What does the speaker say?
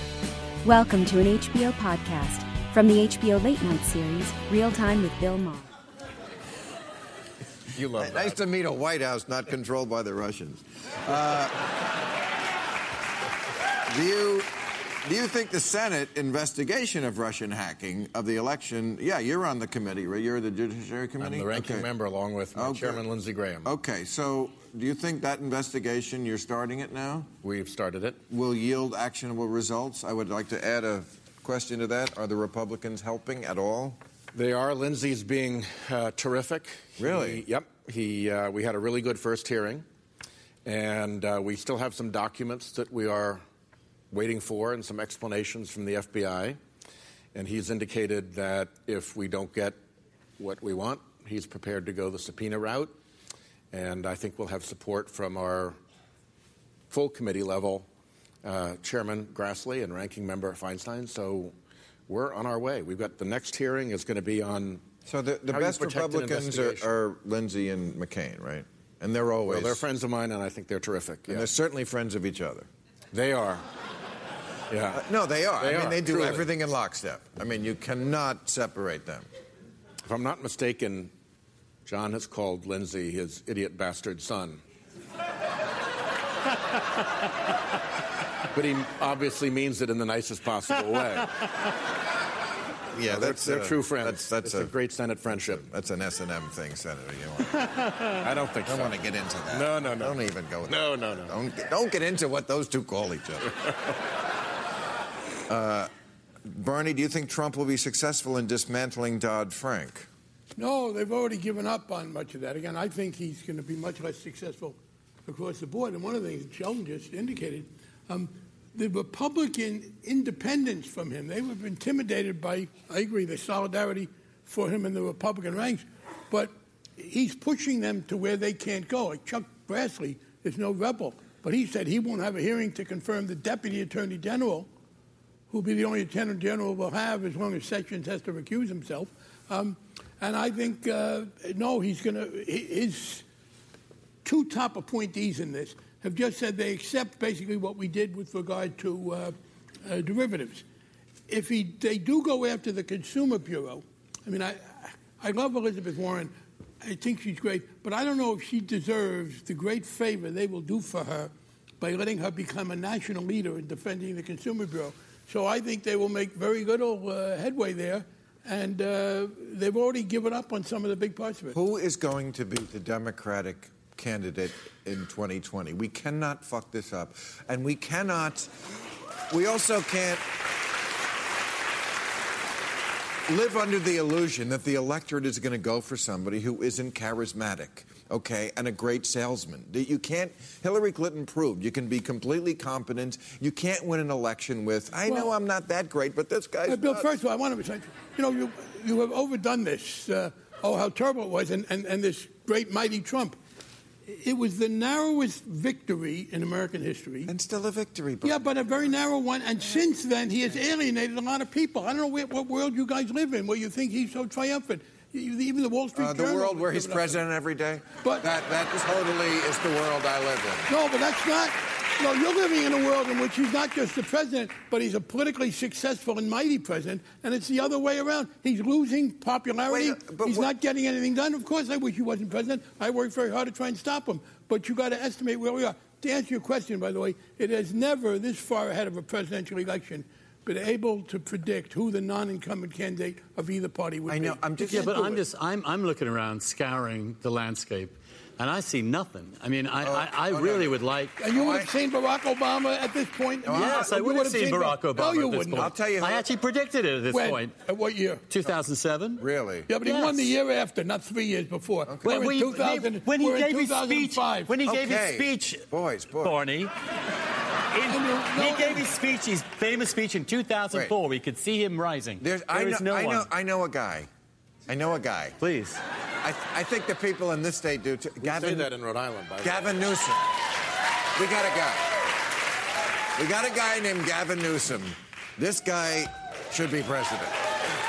Welcome to an HBO podcast from the HBO late night series Real Time with Bill Maher. You love that. Nice to meet a White House not controlled by the Russians. Uh, do you do you think the Senate investigation of Russian hacking of the election? Yeah, you're on the committee, right? You're the Judiciary Committee. I'm the ranking Okay. member along with my Okay. Chairman Lindsey Graham. Okay, so do you think that investigation you're starting it now We've started it. will yield actionable results? I would like to add a question to that. Are the Republicans helping at all? They are. Lindsey's being uh, terrific. Really? He- yep. He, uh, we had a really good first hearing, and uh, we still have some documents that we are waiting for and some explanations from the FBI. And he's indicated that if we don't get what we want, he's prepared to go the subpoena route. And I think we'll have support from our full committee level, uh, Chairman Grassley and Ranking Member Feinstein. So we're on our way. We've got the next hearing is going to be on. So the, the how you best protect an Republicans are, investigation. are Lindsey and McCain, right? And they're always Well, they're friends of mine, and I think they're terrific. and yeah. they're certainly friends of each other. They are. Yeah. No, they are. They I mean, are, they do truly. everything in lockstep. I mean, you cannot separate them. If I'm not mistaken, John has called Lindsay his idiot bastard son. but he obviously means it in the nicest possible way. Yeah, They're, that's they're uh, true friends. That's that's it's a, a great Senate friendship. that's an S and M thing, Senator. You don't wanna- I don't think don't so. want to get into that. No, no, no. Don't even go. No, there. no, no. Don't get- don't get into what those two call each other. uh, Bernie, do you think Trump will be successful in dismantling Dodd Frank? No, they've already given up on much of that. Again, I think he's going to be much less successful across the board. And one of the things Sheldon just indicated, um, the Republican independence from him, they were intimidated by, I agree, the solidarity for him in the Republican ranks. But he's pushing them to where they can't go. Like Chuck Grassley is no rebel, but he said he won't have a hearing to confirm the deputy attorney general who'll be the only attorney general we'll have as long as Sessions has to recuse himself. Um, and I think, uh, no, he's going to, his two top appointees in this have just said they accept basically what we did with regard to uh, uh, derivatives. If he, they do go after the Consumer Bureau, I mean, I, I love Elizabeth Warren. I think she's great, but I don't know if she deserves the great favor they will do for her by letting her become a national leader in defending the Consumer Bureau. So I think they will make very little uh, headway there, and uh, they've already given up on some of the big parts of it. Who is going to be the Democratic candidate in 2020? We cannot fuck this up. And we cannot, we also can't live under the illusion that the electorate is going to go for somebody who isn't charismatic, okay, and a great salesman. That You can't, Hillary Clinton proved you can be completely competent. You can't win an election with, I know Well- I'm not that great, but this guy's. Uh, Bill, nuts." first of all, I want to say, you know, you, you have overdone this. Uh, oh, how terrible it was, and, and, and this great, mighty Trump. It was the narrowest victory in American history. And still a victory, Bernie. Yeah, but a very narrow one. And since then, he has alienated a lot of people. I don't know where, what world you guys live in where you think he's so triumphant. You- even the Wall Street Uh, the Journal world was where he's giving up. president every day. But- that that totally is the world I live No, but that's not. No, you're living in a world in which he's not just the president, but he's a politically successful and mighty president, and it's the other way around. He's losing popularity. Wait, but he's what- not getting anything done. Of course, I wish he wasn't president. I worked very hard to try and stop him. But you got to estimate where we are. To answer your question, by the way, it has never this far ahead of a presidential election been able to predict who the non-incumbent candidate of either party would in. I be. know. I'm just. Yeah, but do I'm it. just I'm I'm looking around, scouring the landscape, and I see nothing. I mean, I I, I oh, no, really no. would like. And you would have seen Barack Obama at this point. Yes, I You would have seen Barack Obama. No, you at this wouldn't. Point. I'll tell you I how- actually predicted it at this When? point. At what year? 2007. Really? Yeah, but he won Yes. the year after, not three years before. When, We're when in you- 2000, when he we're in gave his speech, 2005. when he gave Okay. his speech, Boys, boys. Barney, In- And there- he no- gave his speech, his famous speech in 2004. Wait. We could see him rising. There's, I There know, is no I know, one. I know a guy. I know a guy. Please. I, th- I think the people in this state do too. We say that in Rhode Island, by the way. Gavin Newsom. We got a guy. We got a guy named Gavin Newsom. This guy should be president.